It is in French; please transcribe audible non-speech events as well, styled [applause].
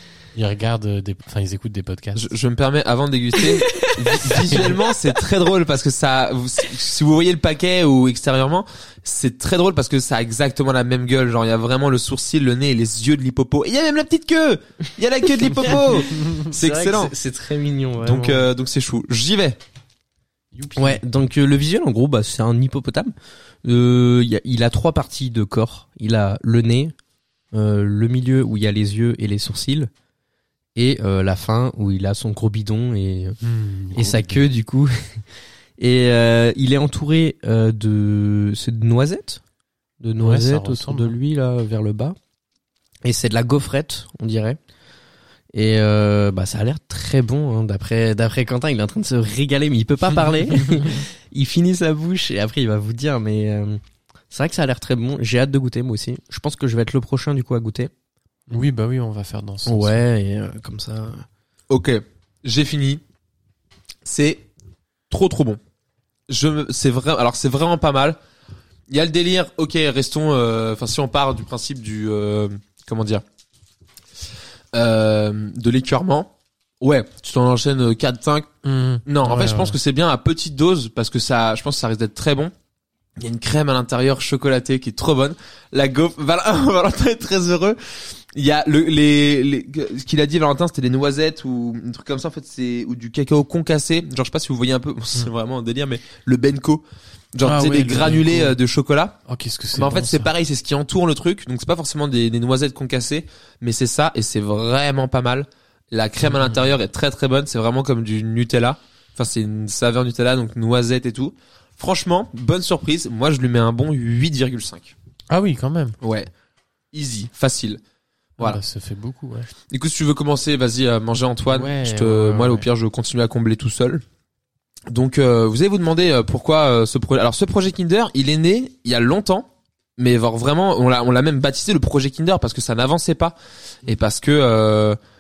Ils regardent euh, des. Enfin, ils écoutent des podcasts. Je, je me permets avant [laughs] de déguster. vi- visuellement, c'est très drôle parce que ça, vous- si vous voyez le paquet ou extérieurement, c'est très drôle parce que ça a exactement la même gueule. Genre, il y a vraiment le sourcil, le nez et les yeux de l'hippopo. Et Il y a même la petite queue. Il y a [laughs] la queue de l'hippopo. c'est vrai que excellent. C'est c'est très mignon. Vraiment. Donc, euh, donc c'est chou. J'y vais. Youpi. Ouais, donc euh, le visuel en gros, bah, c'est un hippopotame. Euh, il y a, il a trois parties de corps. Il a le nez, euh, le milieu où il y a les yeux et les sourcils, et euh, la fin où il a son gros bidon et, euh, Mmh, et sa queue du coup. [laughs] et euh, il est entouré euh, de, c'est de noisettes, de noisettes autour ressemble. de lui là vers le bas. Et c'est de la gaufrette, on dirait. Et euh, bah ça a l'air très bon hein. d'après d'après Quentin, il est en train de se régaler mais il peut pas parler. [laughs] il finit sa bouche et après il va vous dire mais euh, c'est vrai que ça a l'air très bon. J'ai hâte de goûter moi aussi. Je pense que je vais être le prochain du coup à goûter. Oui, bah oui, on va faire dans ce sens. Ouais, et, euh, comme ça. Ok, j'ai fini. C'est trop trop bon. Je me- c'est vrai alors c'est vraiment pas mal. Il y a le délire. OK, restons euh, enfin si on part du principe du euh, comment dire euh, de l'écurement. Ouais, tu t'en enchaînes 4 5 Mmh. non, en Ouais, fait, je pense ouais. que c'est bien à petite dose parce que ça, je pense que ça risque d'être très bon. Il y a une crème à l'intérieur chocolatée qui est trop bonne. La gaufre, [laughs] Val- Valentin est très heureux. Il y a le, les, les- ce qu'il a dit Valentin, c'était des noisettes ou un truc comme ça. En fait, c'est ou du cacao concassé. Genre, je sais pas si vous voyez un peu. [laughs] C'est vraiment un délire, mais le Benko, genre Ah tu sais, ouais, des le granulés Benko. euh, de chocolat. Oh, qu'est-ce que c'est Bah, Mais Bah, en fait, bon, c'est ça. pareil, c'est ce qui entoure le truc. Donc, c'est pas forcément des, des noisettes concassées, mais c'est ça, et c'est vraiment pas mal. La crème à l'intérieur est très très bonne. C'est vraiment comme du Nutella. Enfin, c'est une saveur Nutella, donc noisette et tout. Franchement, bonne surprise. Moi, je lui mets un bon 8,5. Ah oui, quand même. Ouais. Easy, facile. Voilà. Ah bah, ça fait beaucoup, ouais. Écoute, si tu veux commencer, vas-y, euh, manger Antoine. Ouais, je te, ouais, ouais, moi, au ouais. pire, je continue à combler tout seul. Donc, euh, vous allez vous demander euh, pourquoi euh, ce projet. Alors, ce projet Kinder, il est né il y a longtemps, mais genre vraiment, on l'a, on l'a même baptisé le projet Kinder parce que ça n'avançait pas et parce que. euh,